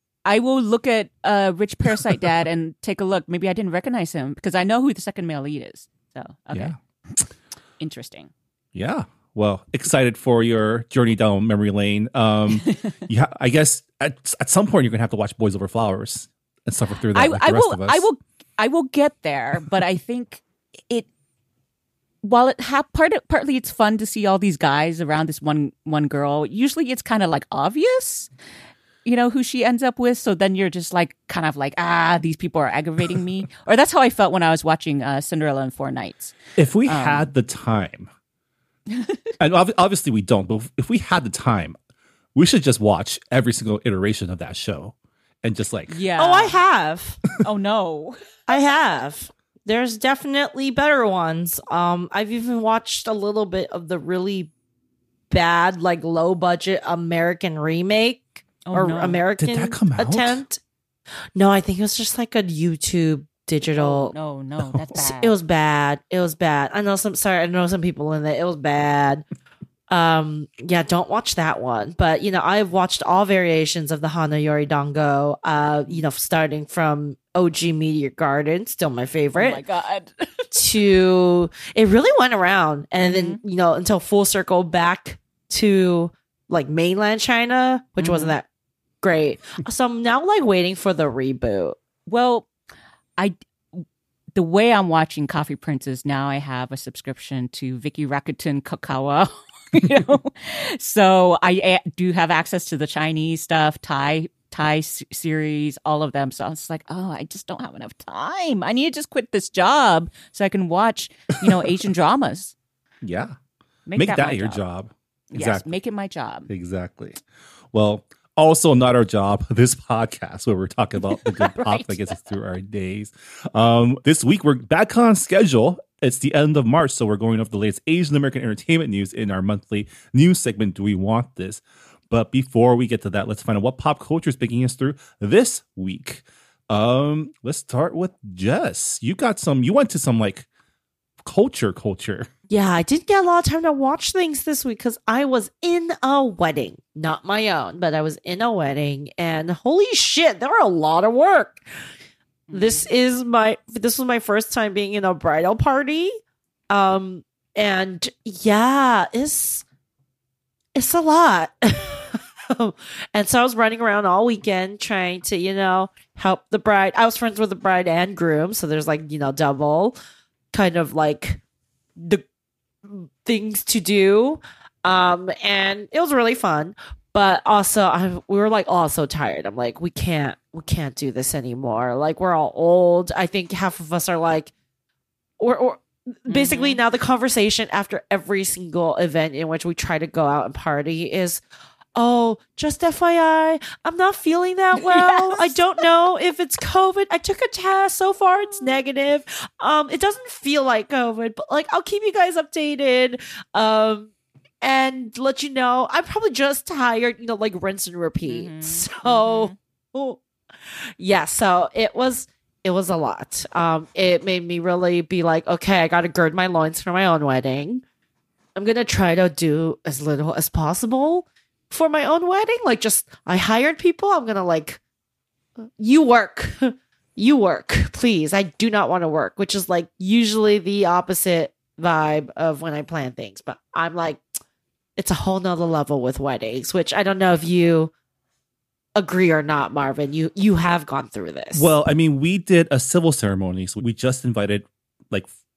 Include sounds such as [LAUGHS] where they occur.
I will look at uh, Rich Parasite Dad and [LAUGHS] take a look. Maybe I didn't recognize him because I know who the second male lead is. So, okay, Yeah. interesting. Yeah. Well, excited for your journey down memory lane. Um, [LAUGHS] yeah, I guess at, at some point you're gonna have to watch Boys Over Flowers and suffer through that. I, like I rest will. of us. I will. I will get there, but I think it. While it ha- part partly it's fun to see all these guys around this one one girl. Usually it's kind of like obvious, you know, who she ends up with. So then you're just like, kind of like, ah, these people are aggravating me. [LAUGHS] or that's how I felt when I was watching uh, Cinderella and Four Knights. If we Um, had the time, [LAUGHS] and ob- obviously we don't, but if we had the time, we should just watch every single iteration of that show and just like, Yeah. Oh, I have. [LAUGHS] oh no. I have. There's definitely better ones. Um, I've even watched a little bit of the really bad, like low budget American remake Oh, or no. American Did that come out? attempt. No, I think it was just like a YouTube digital. No, no, [LAUGHS] that's bad. It was bad. It was bad. I know some. Sorry, I know some people in it. It was bad. Um. Yeah. Don't watch that one. But you know, I've watched all variations of the Hana Yori Dango. Uh. You know, starting from OG Meteor Garden, still my favorite. Oh my god. [LAUGHS] to it really went around, and then Mm-hmm. you know until full circle back to like mainland China, which Mm-hmm. wasn't that great. So I'm now like waiting for the reboot. Well, I the way I'm watching Coffee Princess now, I have a subscription to Viki Rakuten Kocowa. [LAUGHS] you know? so I do have access to the Chinese stuff, Thai Thai series, all of them. So I was like, oh, I just don't have enough time. I need to just quit this job so I can watch, you know, Asian [LAUGHS] dramas. yeah, Make, make, that, that, your job. job. Yes, Exactly. make it my job. Exactly. Well, also not our job, [LAUGHS] this podcast where we're talking about the good [LAUGHS] pop Right. that gets us through our days. Um, this week we're back on schedule. It's the end of March, so we're going over the latest Asian American entertainment news in our monthly news segment. Do we want this? But before we get to that, let's find out what pop culture is picking us through this week. Um, let's start with Jess. You got some. You went to some like culture, culture. [LAUGHS] Yeah, I didn't get a lot of time to watch things this week because I was in a wedding. Not my own, but I was in a wedding and holy shit, there were a lot of work. This is my this was my first time being in a bridal party. Um and yeah, it's it's a lot. [LAUGHS] and so I was running around all weekend trying to, you know, help the bride. I was friends with the bride and groom, so there's like, you know, double kind of like the things to do. Um and it was really fun. But also I, we were like all so tired. I'm like we can't we can't do this anymore. Like we're all old. I think half of us are like or or basically now the conversation after every single event in which we try to go out and party is oh just fyi i'm not feeling that [LAUGHS] well. I don't know if it's covid. I took a test. So far it's negative. Um it doesn't feel like covid but like i'll keep you guys updated um and let you know. I'm probably just tired you know like rinse and repeat. Mhm, [LAUGHS] so yeah so it was it was a lot. Um it made me really be like okay i gotta gird my loins for my own wedding. I'm gonna try to do as little as possible for my own wedding? Like just i hired people? I'm gonna like you work. [LAUGHS] You work please. I do not want to work which is like usually the opposite vibe of when i plan things. But i'm like it's a whole nother level with weddings which i don't know if you agree or not marvin. You you have gone through this. Well, I mean, we did a civil ceremony, so we just invited like